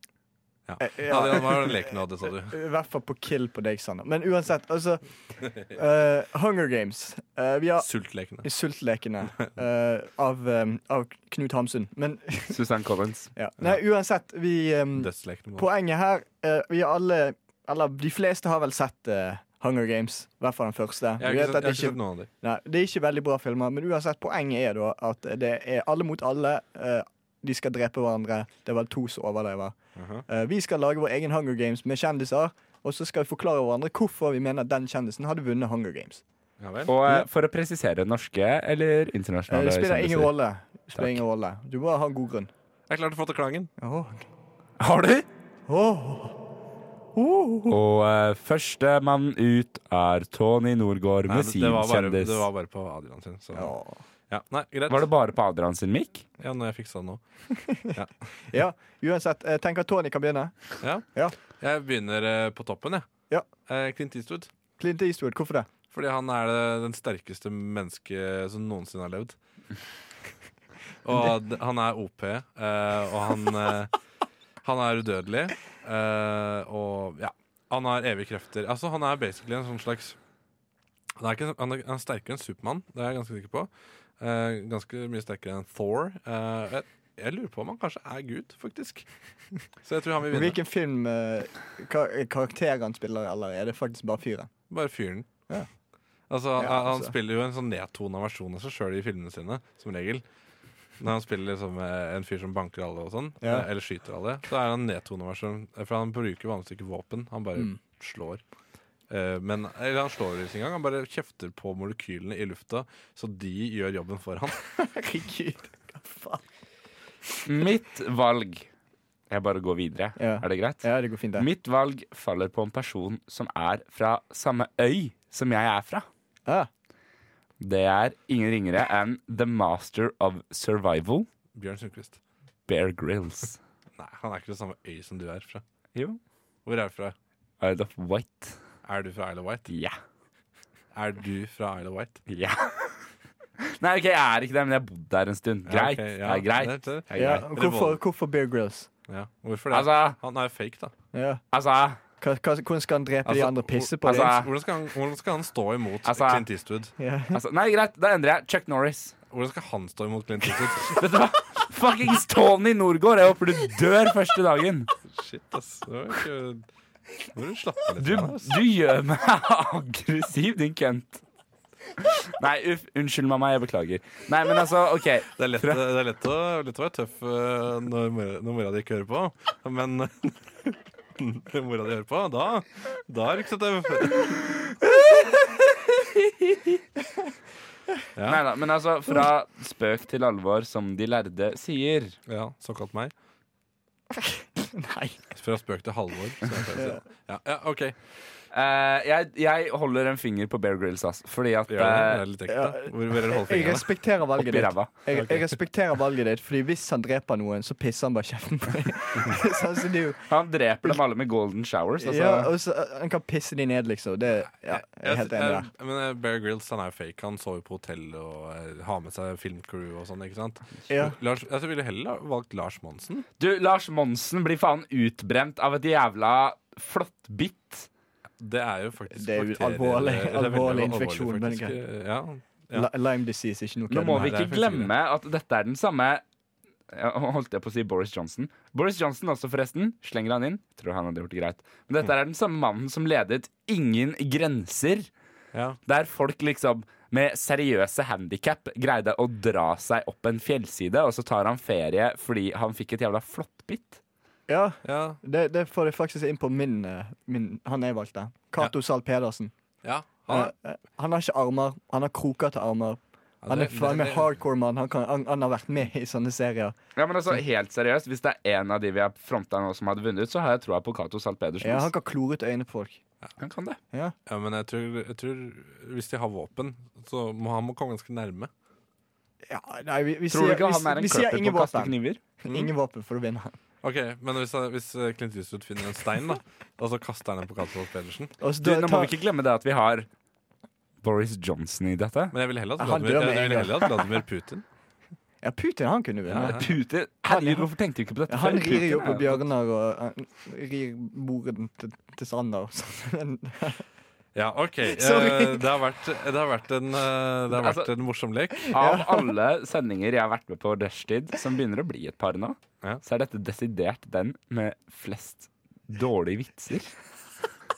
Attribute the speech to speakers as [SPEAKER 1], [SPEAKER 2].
[SPEAKER 1] Ja.
[SPEAKER 2] ja.
[SPEAKER 1] Adrian, hva var den leken du hadde, sa du?
[SPEAKER 2] I hvert fall på kill på deg, Sander. Men uansett, altså eh, Hunger Games. Eh, vi har
[SPEAKER 1] Sultlekene.
[SPEAKER 2] Sultlekene eh, av, eh, av Knut Hamsun. Men
[SPEAKER 3] Susan Collins.
[SPEAKER 2] ja. Nei, uansett, vi eh,
[SPEAKER 1] Dødslekene. må-
[SPEAKER 2] Poenget her eh, Vi alle, eller de fleste har vel sett eh, Hunger Games. I hvert fall den første.
[SPEAKER 1] Jeg har
[SPEAKER 2] Du
[SPEAKER 1] ikke
[SPEAKER 2] vet
[SPEAKER 1] sett-
[SPEAKER 2] at
[SPEAKER 1] jeg har ikke
[SPEAKER 2] ikke-
[SPEAKER 1] sett noen av dem.
[SPEAKER 2] Nei, det er ikke veldig bra filmer, men uansett, poenget er da at det er alle mot alle. eh, de skal drepe hverandre. Det er vel to som overlever. Eh, vi skal lage vår egen Hunger Games med kjendiser, og så skal vi forklare hverandre hvorfor vi mener den kjendisen hadde vunnet Hunger Games.
[SPEAKER 3] Og eh, for å presisere norske eller
[SPEAKER 2] Eh,
[SPEAKER 3] internasjonale
[SPEAKER 2] det spiller ingen
[SPEAKER 3] kjendiser?
[SPEAKER 2] rolle. Det Spiller ingen rolle. Du må ha en god grunn.
[SPEAKER 1] Jeg klarte å få til klangen.
[SPEAKER 3] Har du?
[SPEAKER 2] Åh.
[SPEAKER 3] Og uh, førstemann ut er Tony Norgård
[SPEAKER 1] Nei,
[SPEAKER 3] med
[SPEAKER 1] det,
[SPEAKER 3] sin
[SPEAKER 1] det, var bare,
[SPEAKER 3] kjendis.
[SPEAKER 1] det var bare på Adrian sin. Så. Ja, nei, greit.
[SPEAKER 3] Var det bare på Adrian sin mic?
[SPEAKER 1] Ja, når jeg fiksa den nå.
[SPEAKER 2] Ja, uansett. eh, tenk at Tony kan begynne.
[SPEAKER 1] Ja. Jeg begynner eh, på toppen, jeg. Eh, Clint Eastwood.
[SPEAKER 2] Clint Eastwood, hvorfor det?
[SPEAKER 1] Fordi han er det- den sterkeste mennesket som noensinne har levd. Og d- han er OP, eh, og han, eh, han er udødelig. eh, og ja, han har evige krefter. Altså, han er basically en sånn slags Han er, ikke, han er, han er sterkere enn Supermann, det er jeg ganske sikker på. Eh, ganske mye sterkere enn Thor. Eh, jeg, jeg lurer på om han kanskje er Gud, faktisk. Så jeg tror han vil vinne.
[SPEAKER 2] Hvilken film eh, kar karakter han spiller, eller er det faktisk bare fyren?
[SPEAKER 1] Bare fyren. Altså,
[SPEAKER 2] Ja,
[SPEAKER 1] han, han
[SPEAKER 2] altså.
[SPEAKER 1] spiller jo en sånn nedtona versjon av seg sjøl i filmene sine, som regel. Når han spiller liksom eh, en fyr som banker alle og sånn,
[SPEAKER 2] Ja.
[SPEAKER 1] eh, eller skyter alle, så er han en nedtona versjon. eh, For han bruker vanligvis ikke våpen, han bare
[SPEAKER 2] Mm.
[SPEAKER 1] slår. Eh, Men, eller han slår ikke engang, han bare kjefter på molekylene i lufta, så de gjør jobben for han.
[SPEAKER 2] Herregud, hva faen?
[SPEAKER 3] Mitt valg Jeg bare går videre. Er det greit?
[SPEAKER 2] Ja, det går fint det.
[SPEAKER 3] Mitt valg faller på en person som er fra samme øy som jeg er fra. Det er ingen ringere enn The Master of Survival,
[SPEAKER 1] Bjørn Sundquist.
[SPEAKER 3] Bear Grills.
[SPEAKER 1] Nei, han er ikke fra samme øy som du er fra.
[SPEAKER 3] Jo.
[SPEAKER 1] Hvor er du fra?
[SPEAKER 3] Isle of White.
[SPEAKER 1] Er du fra Isle of White?
[SPEAKER 3] Ja.
[SPEAKER 1] Er du fra Isle of White?
[SPEAKER 3] Ja. Nei, ok, jeg er ikke det, men jeg har bodd der en stund.
[SPEAKER 1] Ja,
[SPEAKER 3] Greit.
[SPEAKER 1] ok, ja.
[SPEAKER 3] Det er greit.
[SPEAKER 1] Det er det.
[SPEAKER 3] Det er
[SPEAKER 2] Ja,
[SPEAKER 3] greit.
[SPEAKER 2] hvorfor, hvorfor Bear Grylls?
[SPEAKER 1] Ja, hvorfor det?
[SPEAKER 3] Altså-
[SPEAKER 1] han er jo fake, da.
[SPEAKER 2] Ja.
[SPEAKER 3] Altså,
[SPEAKER 2] Hva, hva, hvordan skal han drepe de
[SPEAKER 1] Altså,
[SPEAKER 2] andre og pisse på
[SPEAKER 1] hvordan-
[SPEAKER 2] dem?
[SPEAKER 1] hvordan, skal han, hvordan skal han stå imot
[SPEAKER 3] Altså-
[SPEAKER 1] Clint Eastwood?
[SPEAKER 2] Ja.
[SPEAKER 3] altså Nei, greit, da endrer jeg. Chuck Norris.
[SPEAKER 1] Hvordan skal han stå imot Clint Eastwood?
[SPEAKER 3] Vet du hva? Fuckings Tony Norgård, jeg håper du dør første dagen.
[SPEAKER 1] Shit, ass. Det var ikke- Nå må du slappe av litt.
[SPEAKER 3] Du,
[SPEAKER 1] her, ass.
[SPEAKER 3] du gjør meg aggressiv, din kønt. Nei, uff, unnskyld mamma, jeg beklager. Nei, men altså, OK.
[SPEAKER 1] Det er lett, det er lett, å, lett å være tøff eh, når, mora- når mora di ikke hører på, men når mora di hører på, da, da er du ikke så tøff.
[SPEAKER 3] Nei da, men altså, fra spøk til alvor, som de lærde sier.
[SPEAKER 1] Ja, såkalt meg.
[SPEAKER 2] Nei.
[SPEAKER 1] Fra spøk til halvår. så jeg pleier å si. Ja, ja, OK.
[SPEAKER 3] Eh, jeg, jeg holder en finger på Bear Grylls, ass, fordi at
[SPEAKER 1] Gjør det. Det er
[SPEAKER 3] eh,
[SPEAKER 1] litt ekte. Hvor, hvor er det
[SPEAKER 2] Jeg
[SPEAKER 1] holdfingeren?
[SPEAKER 2] respekterer valget
[SPEAKER 3] Oppi
[SPEAKER 2] ditt.
[SPEAKER 3] ræva.
[SPEAKER 2] Jeg, jeg respekterer valget ditt, Fordi hvis han dreper noen, så pisser han bare kjeften på deg. sånn som du.
[SPEAKER 3] han dreper dem alle med golden showers. Altså.
[SPEAKER 2] Ja, og så, eh, han kan pisse de ned, liksom. Det, ja, jeg er helt enig der.
[SPEAKER 1] Jeg- Men eh, Bear Grylls han er jo fake. Han sover på hotell og eh, har med seg filmcrew og sånn. ikke sant?
[SPEAKER 2] Ja.
[SPEAKER 1] Lars, altså, jeg ville heller ha valgt Lars Monsen.
[SPEAKER 3] Du, Lars Monsen blir faen utbrent av et jævla flåttbitt.
[SPEAKER 1] Det er jo faktisk
[SPEAKER 2] Det er jo
[SPEAKER 1] bakterier-
[SPEAKER 2] alvorlig-
[SPEAKER 1] det er veldig
[SPEAKER 2] alvorlig infeksjon, men
[SPEAKER 1] faktisk. Ja. Ja.
[SPEAKER 2] Li- Lyme disease, ikke noe
[SPEAKER 3] Nå
[SPEAKER 2] kødd
[SPEAKER 3] må
[SPEAKER 2] med.
[SPEAKER 3] vi
[SPEAKER 1] det er
[SPEAKER 3] ikke
[SPEAKER 1] faktisk
[SPEAKER 3] glemme at dette er den samme ja, Holdt jeg på å si Boris Johnson. Boris Johnson også, forresten. Slenger han inn. Tror han hadde gjort det greit. Men dette er den samme mannen som ledet Ingen grenser,
[SPEAKER 1] Ja.
[SPEAKER 3] der folk liksom med seriøse handikap greide å dra seg opp en fjellside, og så tar han ferie fordi han fikk et jævla flåttbitt.
[SPEAKER 2] Ja,
[SPEAKER 1] Ja.
[SPEAKER 2] det, det får jeg faktisk inn på min, eh, min Han jeg valgte. Cato Zahl Pedersen.
[SPEAKER 1] ja.
[SPEAKER 2] Han, eh,
[SPEAKER 1] Han,
[SPEAKER 2] han har ikke armer. Han har krokete armer. Han er
[SPEAKER 1] det-
[SPEAKER 2] faen
[SPEAKER 1] det-
[SPEAKER 2] meg hardcore mann. Han, kan- han, han har vært med i sånne serier.
[SPEAKER 3] Ja, men altså, helt seriøst, Hvis det er en av de vi har fronta nå som hadde vunnet, så har jeg troa på Cato Zahl Pedersen.
[SPEAKER 2] Ja,
[SPEAKER 3] ass.
[SPEAKER 2] han kan klore ut øynene på folk.
[SPEAKER 3] han kan det.
[SPEAKER 2] Ja.
[SPEAKER 1] ja, men jeg tror, jeg tror Hvis de har våpen, så må han må komme ganske nærme.
[SPEAKER 2] Ja, nei, vi, vi
[SPEAKER 3] Tror du
[SPEAKER 2] sier,
[SPEAKER 3] ikke
[SPEAKER 2] vi,
[SPEAKER 3] han er
[SPEAKER 2] vi
[SPEAKER 3] en
[SPEAKER 2] sier
[SPEAKER 3] kløpper
[SPEAKER 2] ingen
[SPEAKER 3] på Mm. å kaste
[SPEAKER 2] våpen.
[SPEAKER 3] kniver?
[SPEAKER 2] Ingen våpen for å vinne.
[SPEAKER 1] Ok, Men hvis, eh, hvis Clint Eastwood finner en stein, da og så kaster han den på Katolf Pedersen
[SPEAKER 2] Og så
[SPEAKER 3] Du,
[SPEAKER 2] da
[SPEAKER 3] nå må
[SPEAKER 2] tar-
[SPEAKER 3] vi ikke glemme det at vi har Boris Johnson i dette.
[SPEAKER 1] Men jeg ville heller hatt
[SPEAKER 2] Han
[SPEAKER 1] Vladimir,
[SPEAKER 2] dør
[SPEAKER 1] jeg
[SPEAKER 2] med en
[SPEAKER 1] ville
[SPEAKER 2] gang.
[SPEAKER 1] heller hatt Vladimir Putin.
[SPEAKER 2] Ja, Putin, han kunne
[SPEAKER 1] Ja,
[SPEAKER 2] vinne.
[SPEAKER 1] ja.
[SPEAKER 3] Putin Herregud, hvorfor tenkte vi ikke på dette?
[SPEAKER 2] Han
[SPEAKER 3] før?
[SPEAKER 2] rir jo
[SPEAKER 3] Putin
[SPEAKER 2] på
[SPEAKER 3] er-
[SPEAKER 2] bjørner og han rir borden til, til Sander. og sånn.
[SPEAKER 1] Ja, OK. Eh,
[SPEAKER 2] Sorry.
[SPEAKER 1] det, har vært, det har vært en, eh, det har vært
[SPEAKER 3] Altså-
[SPEAKER 1] en morsom lek.
[SPEAKER 3] Av alle sendinger jeg har vært med på rushtid, som begynner å bli et par nå,
[SPEAKER 1] Ja.
[SPEAKER 3] så er dette desidert den med flest dårlige vitser.